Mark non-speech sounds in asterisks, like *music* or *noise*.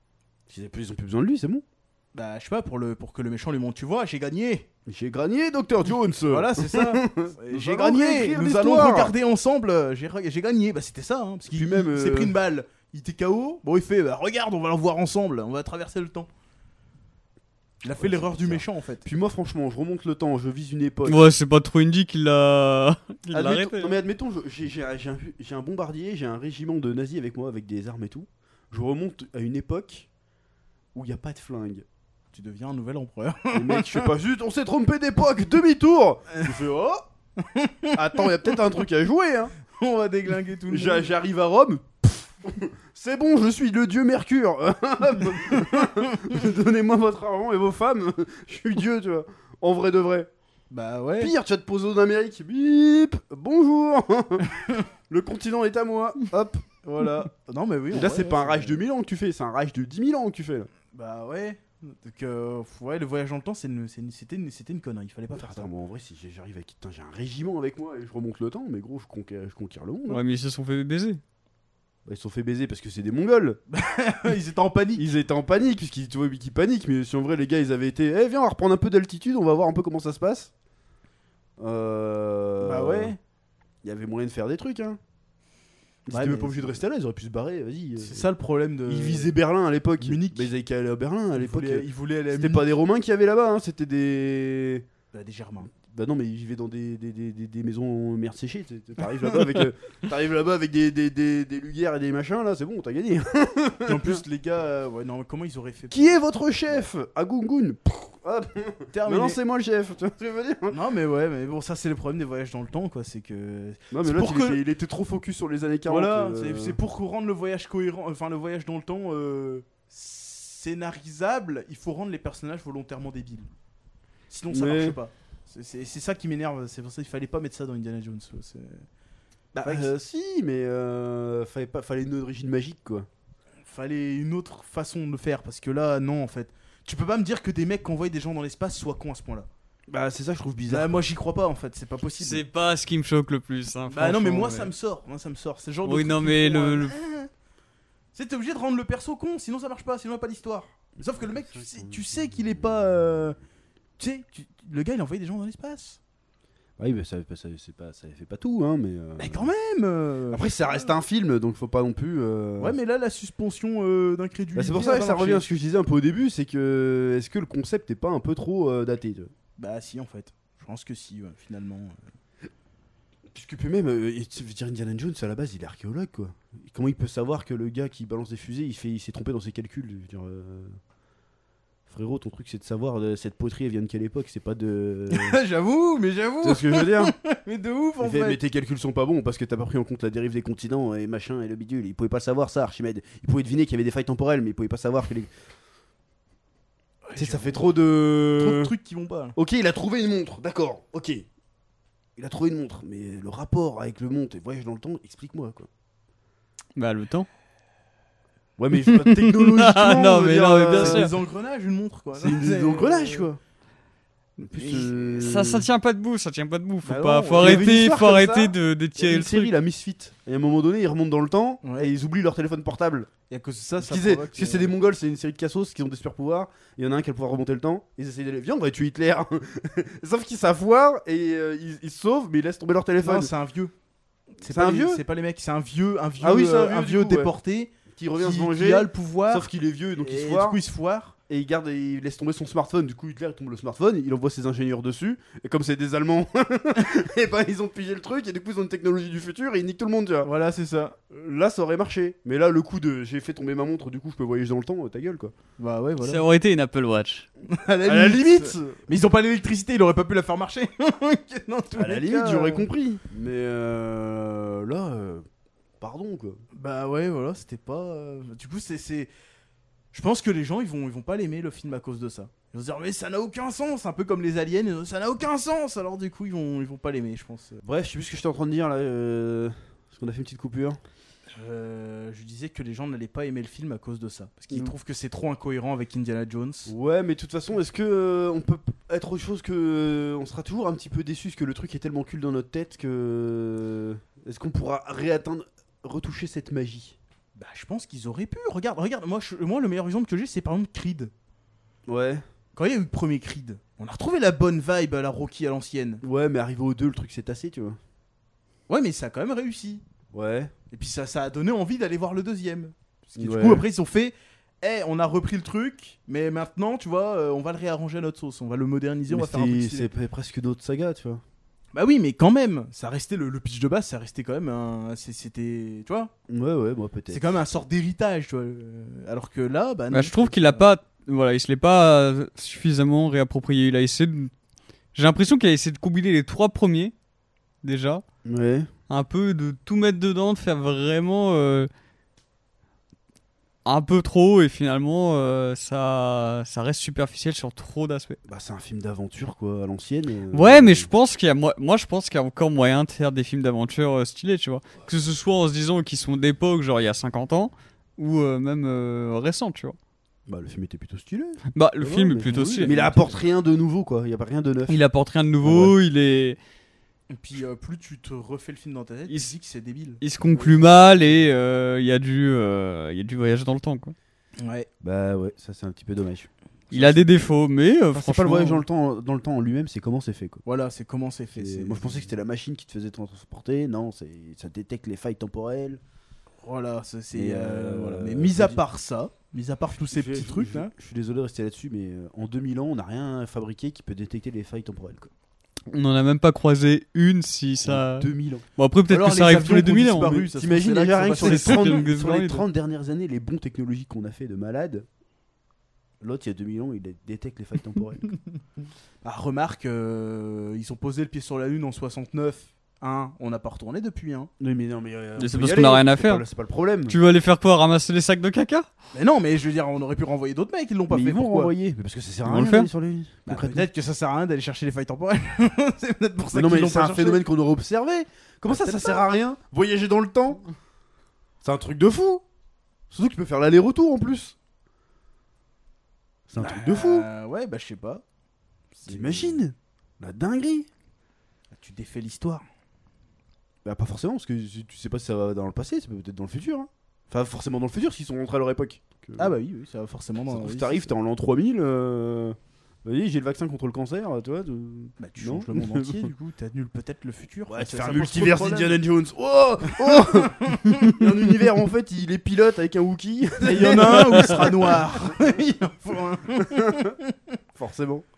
Parce qu'ils avaient plus- Ils ont plus besoin de lui, c'est bon. Bah, je sais pas, pour, le, pour que le méchant lui montre, tu vois, j'ai gagné. J'ai gagné, Docteur Jones. Voilà, c'est ça. Euh. *laughs* Nous j'ai allons gagné. réécrire Nous allons l'histoire. regarder ensemble. euh, J'ai re- j'ai gagné. Bah, c'était ça. hein, parce Puis qu'il même, il euh, s'est pris une balle. Il était KO. Bon, il fait, bah, regarde, on va le voir ensemble. On va traverser le temps. Il a fait Ouais, l'erreur c'est du bizarre. méchant, en fait. Puis moi, franchement, je remonte le temps, je vise une époque. Ouais, c'est pas trop Indy qui l'a. *laughs* qui l'a Admettons- arrêté. non, mais admettons, je- j'ai j'ai un, j'ai un- j'ai un bombardier, j'ai un régiment de nazis avec moi, avec des armes et tout. Je remonte à une époque où il n'y a pas de flingue. Tu deviens un nouvel empereur. *laughs* Les mecs, je sais pas, zut, on s'est trompé d'époque, demi-tour Je fais, oh Attends, il y a peut-être un truc à jouer, hein on va déglinguer tout le J'a- monde. J'arrive à Rome, pff, c'est bon, je suis le dieu Mercure *laughs* Donnez-moi votre argent et vos femmes, je suis dieu, tu vois, en vrai de vrai. Bah, ouais. Pire, chat poseau d'Amérique. Bip *laughs* Bonjour Le continent est à moi. Hop, voilà. Ah, Non, mais oui. Et en là, vrai, c'est pas un rage c'est- de 1000 ans que tu fais, c'est un rage de 10 000 ans que tu fais. Là. Bah, ouais. Donc, euh, ouais, le voyage dans le temps, c'est une- c'est une- c'était une, c'était une connerie. Il fallait pas faire ça. Attends, moi, en vrai, si j'arrive avec. Putain, j'ai un régiment avec moi et je remonte le temps, mais gros, je conquiers, je conquiers le monde. hein. Ouais, mais ils se sont fait baiser. Bah, ils se sont fait baiser parce que c'est des Mongols. Ils étaient en panique. *laughs* Ils étaient en panique, puisqu'ils tu vois, qu'ils paniquent, mais si en vrai, les gars, ils avaient été. Eh, viens, on va reprendre un peu d'altitude, on va voir un peu comment ça se passe. Euh. Bah, ouais. Il y avait moyen de faire des trucs, hein. Ils Ouais, étaient même mais- pas obligés de rester là, ils auraient pu se barrer, vas-y. C'est euh, ça le problème de. Ils visaient Berlin à l'époque. Munich. Mais ils avaient qu'à aller à Berlin à Ils l'époque. voulaient- ils voulaient aller à C'était Munich. pas des Romains qui avaient là-bas, hein, c'était des. Bah, des Germains. Bah non, mais ils vivaient dans des, des, des, des, des maisons merde séchées. t'es- t'es- T'arrives là-bas avec, *laughs* euh, t'arrives là-bas avec des, des, des, des luguères et des machins, là, c'est bon, t'as gagné. *laughs* *laughs* Et en plus, les gars, euh, ouais, non, mais comment ils auraient fait qui est votre chef À Gungun. Pff, Hop, Terminé. maintenant c'est moi le chef. *laughs* Tu vois ce que je veux dire Non, mais ouais, mais bon, ça, c'est le problème des voyages dans le temps, quoi. C'est que. Non, mais C'est là, pour il, que- était, il était trop focus sur les années 40. voilà, euh, c'est- c'est pour qu'on rende le voyage cohérent, enfin, le voyage dans le temps euh, scénarisable, il faut rendre les personnages volontairement débiles. Sinon, ça Mais- marche pas. C'est- C'est c'est ça qui m'énerve, c'est pour ça qu'il fallait pas mettre ça dans Indiana Jones. ouais, c'est- Bah, Ouais, euh, si, mais euh, fallait, pas, fallait une origine magique, quoi. Fallait une autre façon de le faire, parce que là, non, en fait. Tu peux pas me dire que des mecs qui envoient des gens dans l'espace soient cons à ce point-là. Bah, c'est ça, je trouve bizarre. Là, moi, j'y crois pas, en fait, c'est pas possible. C'est pas ce qui me choque le plus. Hein, Bah non mais moi franchement, ça me sort, moi ça me sort, c'est le genre de Oui, truc non, qui mais me font, le- euh, le- Ah. C'est t'es obligé de rendre le perso con, sinon ça marche pas, sinon y a pas d'histoire. Sauf que le mec, tu sais, tu sais qu'il est pas euh, tu sais, tu- le gars il a envoyé des gens dans l'espace. Oui, mais ça, ça, c'est pas, ça fait pas tout, hein, mais. euh, Mais quand même. euh, Après, ça reste un film, donc faut pas non plus. euh, Ouais, mais là la suspension euh, d'incrédulité. Bah, c'est pour ça a que pas ça marché. revient à ce que je disais un peu au début, c'est que est-ce que le concept est pas un peu trop euh, daté tu vois Bah si en fait. Je pense que si ouais, finalement. euh. Puisque puis même, euh, et tu veux dire Indiana Jones à la base, il est archéologue quoi. Et Comment il peut savoir que le gars qui balance des fusées, il fait, il s'est trompé dans ses calculs je veux dire, euh, Frérot, ton truc c'est de savoir euh, cette poterie elle vient de quelle époque, c'est pas de. tu j'avoue, mais j'avoue, vois ce que je veux dire mais de ouf Il fait, Mais tes calculs sont pas bons parce que t'as pas pris en compte la dérive des continents et machin et le bidule. Il pouvait pas savoir ça, Archimède. Il pouvait deviner qu'il y avait des failles temporelles, mais il pouvait pas savoir que les. Tu sais, ça fait trop de. Trop de trucs qui vont pas. là. Ok, il a trouvé une montre, d'accord, ok. Il a trouvé une montre, mais le rapport avec le monde et voyage dans le temps, explique-moi quoi. Bah, le temps. Ouais, mais c'est pas *laughs* technologiquement. Ah, non, je veux mais dire, non, mais bien euh, C'est sûr. des engrenages, une montre quoi. C'est une- un engrenage quoi. En plus, euh, Ça, ça tient pas debout, ça tient pas debout. Faut, Bah pas, non, faut il y avait une arrêter, histoire faut comme arrêter ça. de, de Il y a tirer une le série, truc. la Misfit. Et à un moment donné, ils remontent dans le temps Ouais. et ils oublient leur téléphone portable. Et à cause de ça, Parce ça qu'ils étaient- provoque, euh, parce que c'est des Mongols, c'est une série de cassos qui ont des super pouvoirs. Il y en a un qui a le pouvoir de remonter le temps. Ils essayent d'aller, viens, on va tuer Hitler. *laughs* Sauf qu'ils s'affoirent et euh, ils, ils se sauvent, mais ils laissent tomber leur téléphone. Non, c'est un vieux. C'est pas un les- vieux C'est pas les mecs, c'est un vieux, un vieux, Ah oui, c'est un euh, vieux, un du vieux coup, ouais. déporté qui revient qui, se qui venger. a le pouvoir. Sauf qu'il est vieux, donc il se et foire. du coup, il se foire. Et il garde, il laisse tomber son smartphone. Du coup, Hitler il tombe le smartphone, il envoie ses ingénieurs dessus. Et comme c'est des Allemands, *laughs* et ben ils ont pigé le truc. Et du coup, ils ont une technologie du futur et ils niquent tout le monde. Tu vois. Voilà, c'est ça. Là, ça aurait marché. Mais là, le coup de j'ai fait tomber ma montre, du coup, je peux voyager dans le temps. euh, Ta gueule, quoi. Bah ouais, voilà. Ça aurait été une Apple Watch. À *laughs* la, À la limite, Mais ils ont pas l'électricité, il aurait pas pu la *laughs* faire *laughs* marcher. Non, tous à la les limite, cas, j'aurais euh, compris. Mais euh, là, euh, pardon, quoi. Bah ouais, voilà, c'était pas. euh, Du coup, c'est- c'est. Je pense que les gens, ils vont, ils vont pas l'aimer le film à cause de ça. Ils vont se dire, mais ça n'a aucun sens, un peu comme les aliens, euh, ça n'a aucun sens. Alors du coup, ils vont, ils vont pas l'aimer, je pense. Bref, je sais plus ce que j'étais en train de dire là. euh, Parce qu'on a fait une petite coupure. Euh, je disais que les gens n'allaient pas aimer le film à cause de ça, parce qu'ils Mm. trouvent que c'est trop incohérent avec Indiana Jones. Ouais, mais de toute façon, est-ce que euh, on peut p- être autre chose que euh, on sera toujours un petit peu déçu parce que le truc est tellement cul dans notre tête que est-ce qu'on pourra réatteindre retoucher cette magie Bah, je pense qu'ils auraient pu. Regarde, regarde, moi, je- moi le meilleur exemple que j'ai, c'est par exemple Creed. Ouais. Quand il y a eu le premier Creed, on a retrouvé la bonne vibe à la Rocky à l'ancienne. Ouais, mais arrivé au 2, le truc s'est tassé, tu vois. Ouais, mais ça a quand même réussi. Ouais. Et puis ça, ça a donné envie d'aller voir le deuxième. Parce que Ouais. du coup, après, ils ont fait. Eh, on a repris le truc, mais maintenant, tu vois, euh, on va le réarranger à notre sauce, on va le moderniser, on Mais va faire un peu de c'est- stylé. c'est presque une autre saga, tu vois. Bah oui, mais quand même, ça restait le, le pitch de base, ça restait quand même un. c'est- C'était. Tu vois Ouais, ouais, moi C'est peut-être. quand même un sort d'héritage, tu vois. euh, Alors que là, bah. non. Bah, je trouve qu'il a pas, voilà, il se l'est pas euh, suffisamment réapproprié. Il a essayé de- j'ai l'impression qu'il a essayé de combiner les trois premiers, déjà, Ouais. un peu de tout mettre dedans, de faire vraiment euh, un peu trop, et finalement, euh, ça, ça reste superficiel sur trop d'aspects. Bah, c'est un film d'aventure, quoi, à l'ancienne. et, euh, Ouais, mais je pense qu'il y a moi, moi je pense qu'il y a encore moyen de faire des films d'aventure euh, stylés, tu vois. Que ce soit en se disant qu'ils sont d'époque, genre il y a 50 ans ou euh, même euh, récent, tu vois. Bah, le film était plutôt stylé. Bah le Ouais, film est mais- plutôt oui, stylé. Mais il apporte rien de nouveau, quoi. Il y a pas rien de neuf. Il apporte rien de Ah nouveau, il est Et puis, euh, plus tu te refais le film dans ta tête, Il tu te dis que c'est débile. il se conclut mal et euh, il y a du euh, il y a du voyage dans le temps quoi. Ouais. Bah, ouais, ça c'est un petit peu dommage. Il a des défauts mais Enfin, euh, Ah, c'est franchement pas le voyage dans le temps, dans le temps en lui-même, c'est comment c'est fait, quoi. Voilà, c'est comment c'est fait. C'est- c'est- Moi je pensais que c'était la machine qui te faisait transporter, non, c'est- ça détecte les failles temporelles. Voilà, ça, c'est. Mais, euh, euh, voilà. Mais euh, mis à dis- part ça, mis à part tous ces Je- petits je- trucs je, hein. là. je suis désolé de rester là-dessus, mais euh, en 2000 ans, on n'a rien fabriqué qui peut détecter les failles temporelles. Quoi. On en a même pas croisé une si ça En 2000 ans. Bon après peut-être Alors, que ça les arrive tous les avions qui ont 2000 ans. disparu. mais- oui, ça se trouve, T'imagines c'est là déjà que rien que sur sont les passés les 30, Scorpions sur les Grid. 30 dernières années, les bons technologiques qu'on a fait de malade. L'autre, il y a 2000 ans, il dé- détecte les failles temporelles. quoi. Ah, remarque, euh, ils ont posé le pied sur la lune en 69. Hein, on n'a pas retourné depuis. Hein. oui, mais non, mais. euh, Mais c'est on peut parce y qu'on a aller, rien à c'est faire. pas le- C'est pas le problème. Tu veux aller faire quoi Ramasser les sacs de caca Mais non, mais je veux dire, on aurait pu renvoyer d'autres mecs, ils l'ont pas mais fait. ils vont pourquoi renvoyer. Mais parce que ça sert Ils à vont le rien faire. d'aller sur les lunes, Bah, concrètement. peut-être que ça sert à rien d'aller chercher les failles temporelles. *laughs* c'est peut-être pour ça Mais non, qu'ils mais l'ont c'est pas un cherché. phénomène qu'on aurait observé. Comment ça, ça sert à rien Voyager dans le temps C'est un truc de fou Surtout que tu peux faire l'aller-retour en plus C'est un truc de fou Euh, ouais, bah je sais pas. C'est- T'imagines La dinguerie Tu défais l'histoire. Bah, pas forcément, parce que tu sais pas si ça va dans le passé, ça peut peut-être dans le futur. hein. Enfin, forcément dans le futur, s'ils sont rentrés à leur époque. Donc, euh, Ah bah oui, oui, ça va forcément ça se dans trouve, oui, t'arrives, c'est- t'es en l'an 3000. euh, Vas-y, j'ai le vaccin contre le cancer, tu vois. tu- Bah tu Non. changes le *laughs* monde entier du coup, t'annules peut-être le futur. Ouais, tu Ça- fais ça un pose trop de multiverse problèmes. Indiana Jones. Oh, oh *laughs* Il y a un univers en fait, il est pilote avec un *laughs* Wookie. Et Il y en a un où il *laughs* sera noir. Il en faut un. Forcément.